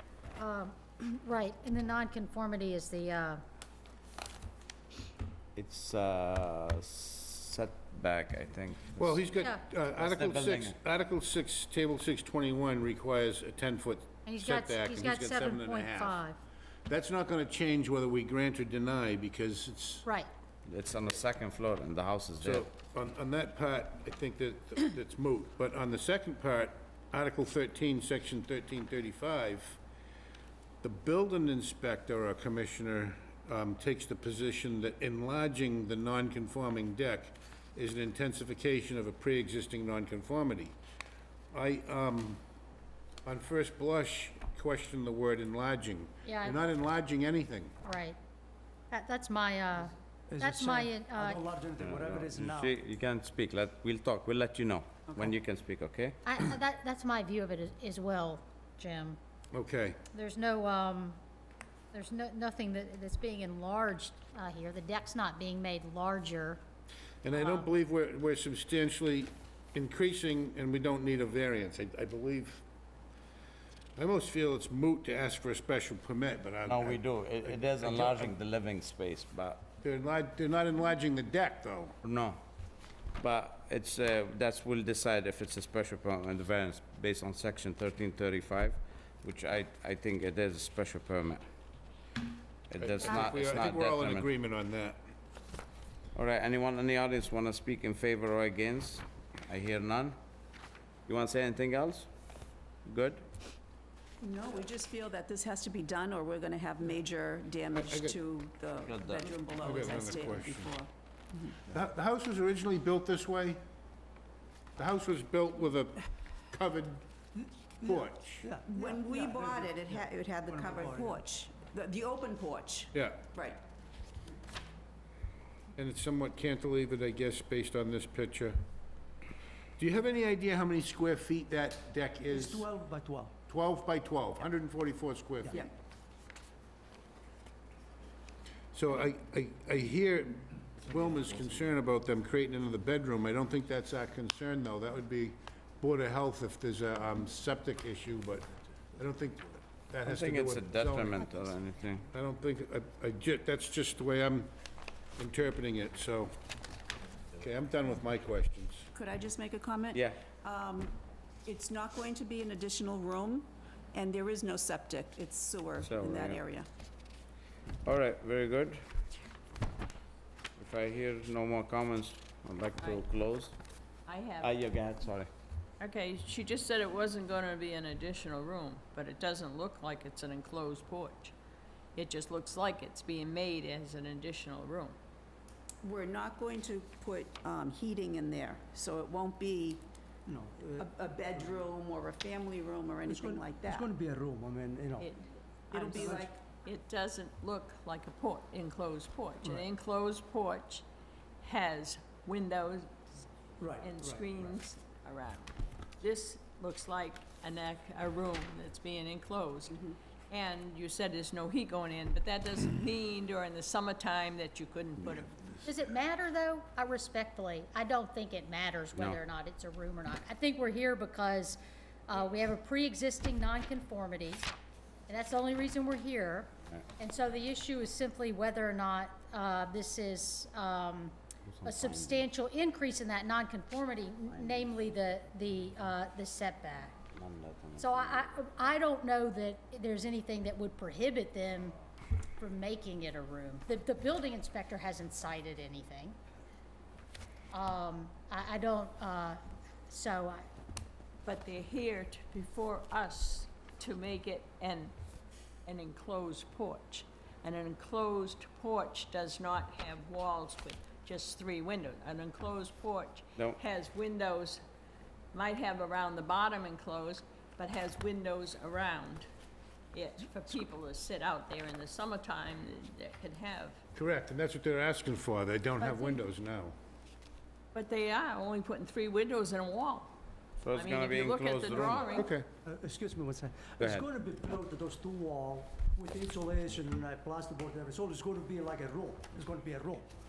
Right, and the nonconformity is the, uh, It's uh, setback, I think. Well, he's got, Yeah. uh, Article building. 6, Article 6, Table 621 requires a 10-foot and he's got, setback, and he's got seven seven and a point half. five. That's not gonna change whether we grant or deny, because it's, Right, It's on the second floor and the house is there. so, on, on that part, I think that, that's moot. But on the second part, Article 13, Section 1335, the building inspector or commissioner um, takes the position that enlarging the non-conforming deck is an intensification of a pre-existing nonconformity. I, um, on first blush, question the word enlarging. Yeah, I- You're not enlarging anything. right. That, that's my, uh, As I that's my, said, uh, I don't love them, they- whatever it is You now. see, You can't speak, let, we'll talk, we'll let you know when you can speak, okay? I, that, that's my view of it as, as well, Jim. Okay. There's no, um, there's no, nothing that, that's being enlarged, uh, here. The deck's not being made larger. And I don't believe we're, we're substantially increasing, and we don't need a variance, I, I believe. I almost feel it's moot to ask for a special permit, but I. No, we do. It, it is enlarging the living space, but, They're not, they're not enlarging the deck, though. no. But it's, uh, that's, we'll decide if it's a special permit and the variance based on section thirteen thirty-five, which I, I think it is a special permit. It does I think not, we it's are- I not think we're all in detrimental. agreement on that. All right, anyone in the audience want to speak in favor or against? I hear none. You want to say anything else? Good? No, we just feel that this has to be done, or we're gonna have major I- I damage got- to the Got that. bedroom below, got as I another stated question. before. The, the house was originally built this way? The house was built with a covered porch? Yeah, When yeah, we yeah, yeah, bought it, it yeah. had, it had the When we covered bought it. porch, the, the open porch, Yeah, right. and it's somewhat cantilevered, I guess, based on this picture. Do you have any idea how many square feet that deck is? It's 12 by 12. 12 by 12, 144 square feet. Yeah, So I, I, I hear Wilma's concern about them creating another bedroom. I don't think that's our concern, though. That would be Board of Health if there's a um, septic issue, but I don't think that I don't has to think do it's with a zoning. detriment or anything. I don't think, I, I ju, that's just the way I'm interpreting it, so. Okay, I'm done with my questions. could I just make a comment? Yeah, Um, It's not going to be an additional room, and there is no septic, it's sewer Sewer, in that yeah. area. all right, very good. If I hear no more comments, I'd like to close. I Ah, have, yeah, go ahead, sorry. okay, she just said it wasn't gonna be an additional room, but it doesn't look like it's an enclosed porch. It just looks like it's being made as an additional room. We're not going to put um, heating in there, so it won't be No, uh, a, a bedroom or a family room or it's anything gonna- like that. It's gonna be a room, I mean, you know. It, It'll I'm be sorry. like, It doesn't look like a porch, enclosed porch. An enclosed porch has windows Right, right, and right. screens around. This looks like an, ac- a room that's being enclosed. Mm-hmm. And you said there's no heat going in, but that doesn't mean during the summertime that you couldn't put a, Does it matter, though? I respectfully, I don't think it matters No. whether or not it's a room or not. I think we're here because uh, we have a pre-existing nonconformity, and that's the only reason we're here. And so the issue is simply whether or not uh, this is um, a substantial increase in that nonconformity, n- namely the, the uh, the setback. So I, I I don't know that there's anything that would prohibit them from making it a room. The, the building inspector hasn't cited anything. Um, I, I don't, uh, so I, but they're here t- before us to make it an, an enclosed porch. And an enclosed porch does not have walls with just three windows. An enclosed porch No. has windows, might have around the bottom enclosed, but has windows around it for people to sit out there in the summertime that could have. Correct, and that's what they're asking for. They don't have windows now. But they are only putting three windows and a wall. So it's gonna be I mean, if you look enclosed at the room. drawing, Okay, Uh, Excuse me one second. Go It's ahead. gonna be built with those two wall with insulation and uh, plasterboard and everything, so it's gonna be like a room. It's gonna be a room.